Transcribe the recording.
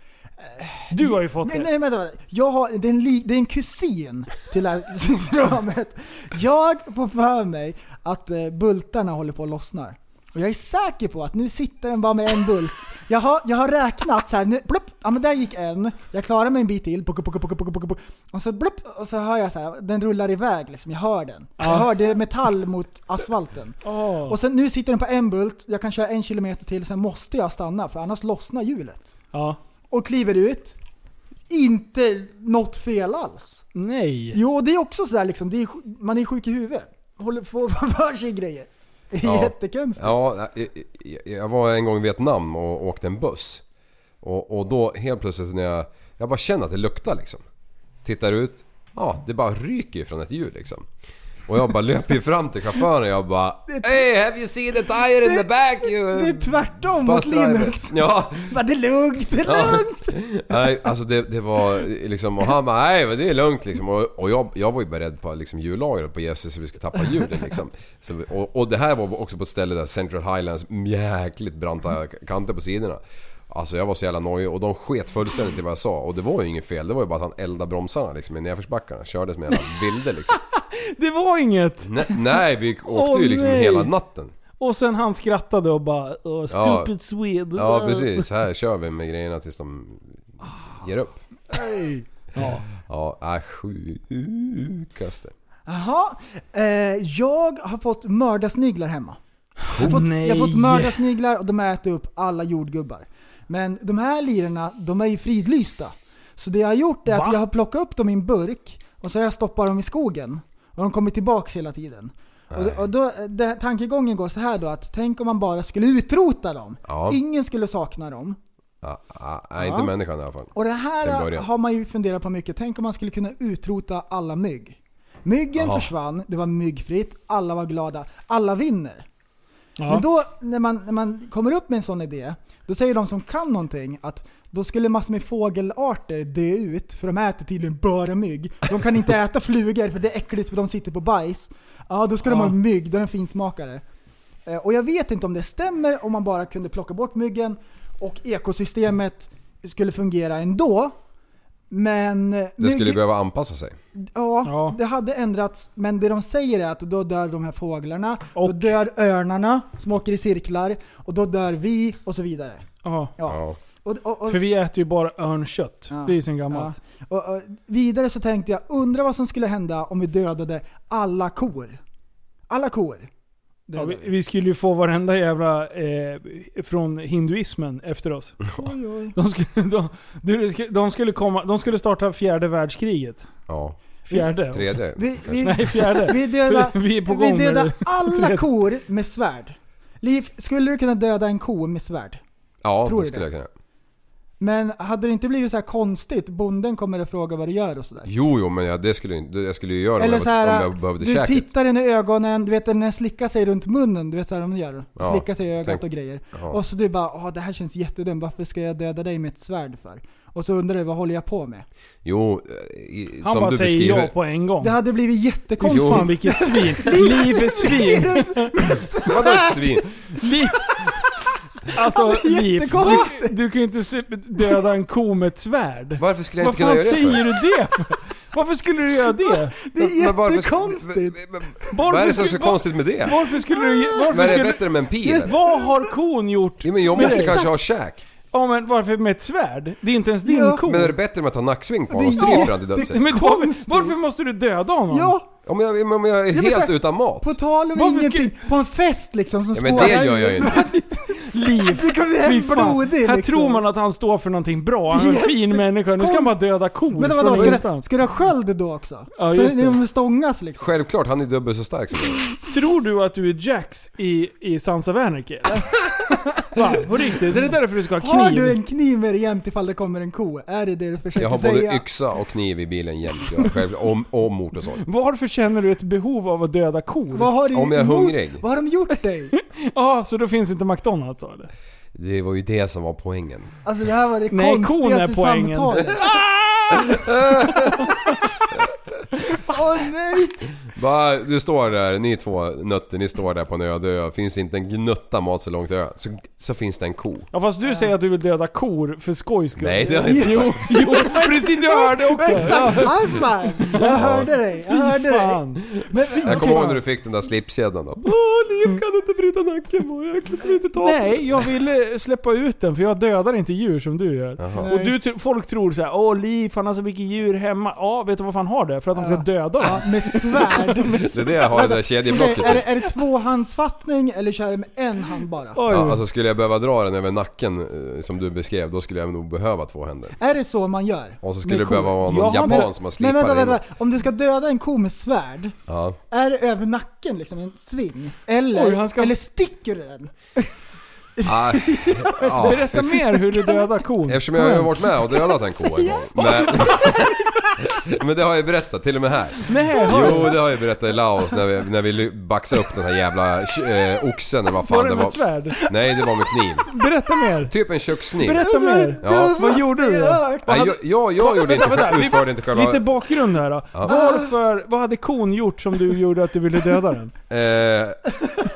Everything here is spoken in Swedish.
Du har ju fått Eh, Nej, det. nej vänta, vänta. Jag har, det, är en li, det är en kusin till det här syndromet. Jag får för mig att eh, bultarna håller på att lossna. Och jag är säker på att nu sitter den bara med en bult. Jag har, jag har räknat så här, nu, plupp, ja men där gick en, jag klarar mig en bit till, pucka, pucka, pucka, pucka, pucka, pucka. och så plupp, och så hör jag så här, den rullar iväg liksom, jag hör den. Jag hör, det är metall mot asfalten. Åh. Och sen nu sitter den på en bult, jag kan köra en kilometer till, sen måste jag stanna för annars lossnar hjulet Ja. och kliver ut. Inte något fel alls. Nej. Jo, det är också sådär liksom, det är, sj- man är sjuk i huvudet. Håller på att för sig grejer. Det är Ja. jättekonstigt. Ja, jag- jag- jag var en gång i Vietnam och åkte en buss. Och, och då helt plötsligt när jag... Jag bara känner att det luktar liksom. Tittar ut, Ja, det bara ryker från ett hjul liksom. Och jag bara löper ju fram till chauffören och jag bara Hey, have you seen the tire in the back you... Det är tvärtom mot bus driver?" Linus. Ja, Bara, det är lugnt, det är Ja. lugnt. Nej, alltså det, det var liksom, och han bara nej men det är lugnt liksom. Och, och jag, jag var ju beredd på liksom jullagret på Jesus så vi ska tappa hjulen liksom. Så, vi- och, och det här var också på ett ställe där Central Highlands jäkligt branta kanter på sidorna. Alltså jag var så jävla nojig och de sket fullständigt i vad jag sa och det var ju inget fel. Det var ju bara att han eldade bromsarna liksom i nedförsbackarna. Körde som en jävla vilde liksom. Det var inget! Nej, nej vi åkte ju Åh, liksom nej. hela natten. Och sen han skrattade och bara "Åh, Ja. stupid Swede. Ja precis, här kör vi med grejerna tills de ger upp. Ja. Ja, äh, sjukaste. Jaha, eh, jag har fått mördarsniglar hemma. Jag har Oh, fått, nej. jag har fått mördarsniglar och de äter upp alla jordgubbar. Men de här lirarna, de är ju fridlysta. Så det jag har gjort är Va? att jag har plockat upp dem i en burk och så har jag stoppat dem i skogen. Och de kommer tillbaks hela tiden. Och, och då, det, tankegången går så här då att tänk om man bara skulle utrota dem. Ja. Ingen skulle sakna dem. Ja, ja, nej, inte Ja. människan i alla fall. Och det Till en här början. har man ju funderat på mycket. Tänk om man skulle kunna utrota alla mygg. Myggen Ja. försvann, det var myggfritt, alla var glada, alla vinner. Ja. Men då när man, när man kommer upp med en sån idé, då säger de som kan någonting att då skulle massor med fågelarter dö ut för de äter tydligen bara mygg. De kan inte äta flugor för det är äckligt för de sitter på bajs. Ja, då ska de Ja. ha mygg, då är det en finsmakare. Eh, Och jag vet inte om det stämmer om man bara kunde plocka bort myggen och ekosystemet skulle fungera ändå. Men... eh, Det skulle behöva anpassa sig. Ja, Ja. det hade ändrats. Men det de säger är att då dör de här fåglarna, då Och- dör örnarna som åker i cirklar, och då dör vi och så vidare. Ja. Ja. Ja. Och, och, och, För vi äter ju bara örnkött. Ja. Det är ju sen ja. gammalt. och, och, vidare så tänkte jag, undra vad som skulle hända om vi dödade alla kor? Alla kor. Ja, Dödade vi, vi. vi skulle ju få varenda jävla eh, från hinduismen efter oss. Oj, oj. De skulle, de, du, de, skulle komma, de skulle starta fjärde världskriget. Ja. Fjärde? Tredje. Vi, vi, Nej, fjärde. vi dödar Vi är på vi gång med dödar det. alla kor med svärd. Liv, skulle du kunna döda en ko med svärd? Ja, Tror det du skulle jag det? kunna. Men hade det inte blivit så här konstigt? Bonden kommer att fråga vad du gör och sådär. Jo, jo, men jag, det skulle, ju inte- jag skulle ju göra det om Eller jag, så om här, jag behövde du käket. tittar in i ögonen, du vet när den slickar sig runt munnen, du vet så här de gör. Ja, slickar sig i ögat tänk- och grejer. Ja. Och så du bara Åh, det här känns jättedumt, varför ska jag döda dig med ett svärd för?” Och så undrar du vad håller jag på med? Jo, eh, i, Han som bara du säger beskriver. ja på en gång. Det hade blivit Fy jättekonstigt. fan vilket svin. Livet svin. Vadå ett svin? Liv. Alltså Det är Liv, du, jättekonstigt. du kan ju inte se- döda en ko med ett svärd. Varför skulle jag Vad inte kunna fan göra det säger för? du det för? Varför skulle du göra det? Det är Men varför sk- jättekonstigt. men- men- Varför Vad är det som är så skulle- var- konstigt med det? Varför skulle du... ge- Varför Vad är det skulle, bättre med en pil? eller? vad har kon gjort? Jo, men jag måste kanske ha käk. Ja men varför med ett svärd? Det är inte ens din Ja. ko. Men är det bättre med att ta nacksving på honom och Det- ja, stryper han till det- döds? Nej, men Konstigt. varför, varför måste du döda honom? Ja, Om jag, om jag är men helt så här- utan mat? på tal om Varför ingenting. På en fest liksom som Ja, men det skådar- gör jag ju inte. Liv. Det kommer Fy hem fan. blodig Här liksom. tror man att han står för någonting bra, han är en Jätte- fin människa. Nu ska han bara döda kor Men från vadå, ska det, ingenstans. ska det ha sköld då också? Ja, så just det. det. de stångas liksom? Självklart, han är dubbelt så stark som jag. Tror du att du är Jax i, i Sons of Anarchy eller? Va? På riktigt? Är det därför du ska ha kniv? Har du en kniv med dig jämt ifall det kommer en ko? Är det det du försöker Jag har säga? både yxa och kniv i bilen jämt. Jag har själv, om, om motorsåg. Varför känner du ett behov av att döda kor? Vad har du Om jag är emot- hungrig. Vad har de gjort dig? Ja, så då finns inte McDonalds då eller? Det var ju det som var poängen. Alltså det här var det Nej, kon är konstigaste poängen. samtalet. Ah! Åh nej! Va, du står där, ni två nötter, ni står där på en öde ö. Finns inte en gnutta mat så långt ö. Så, så finns det en ko. Ja fast du säger att du vill döda kor för skojs skull. Nej det har jag inte sagt. Jo, precis du hörde också! Exakt! High five! Jag hörde dig, jag hörde dig. Fan. Men, Jag kommer ihåg när du fick den där slipkedjan då. Liv kan inte bryta nacken på jag klättrar inte taket. Nej, jag ville släppa ut den för jag dödar inte djur som du gör. Och du, tr- folk tror såhär, åh Liv, han har så mycket djur hemma. Ja, vet du varför han har det? För att han ska Ja. döda dem. Ja, med svärd. Det är det jag har det där kedjeblocket. Är det, är det tvåhandsfattning eller kör du med en hand bara? Oj. Ja, alltså skulle jag behöva dra den över nacken eh, som du beskrev, då skulle jag nog behöva två händer. Är det så man gör? Och så skulle Med det behöva kor? vara Jag någon har- japan som Men har slipat vänta, in. vänta. Om du ska döda en ko med svärd, Ja. är det över nacken liksom? En sving? Eller, Oj, han ska- eller sticker du den? Ah, ja. Berätta mer hur du dödar kon. Eftersom jag har varit med och dödat en ko en gång. Nej. Men det har jag berättat, till och med här. Nej, har Jo, det har jag berättat i Laos när vi, när vi ly- baxade upp den här jävla eh, oxen eller vad fan Var det det med var. svärd? Nej, det var med kniv. Berätta mer! Typ en kökskniv. Berätta mer! Ja. Vad gjorde du då? Nej, jag, jag, jag gjorde inte, Vänta, vi- utförde inte själva... Lite bakgrund här då. Varför, vad hade kon gjort som du gjorde att du ville döda den? Eh,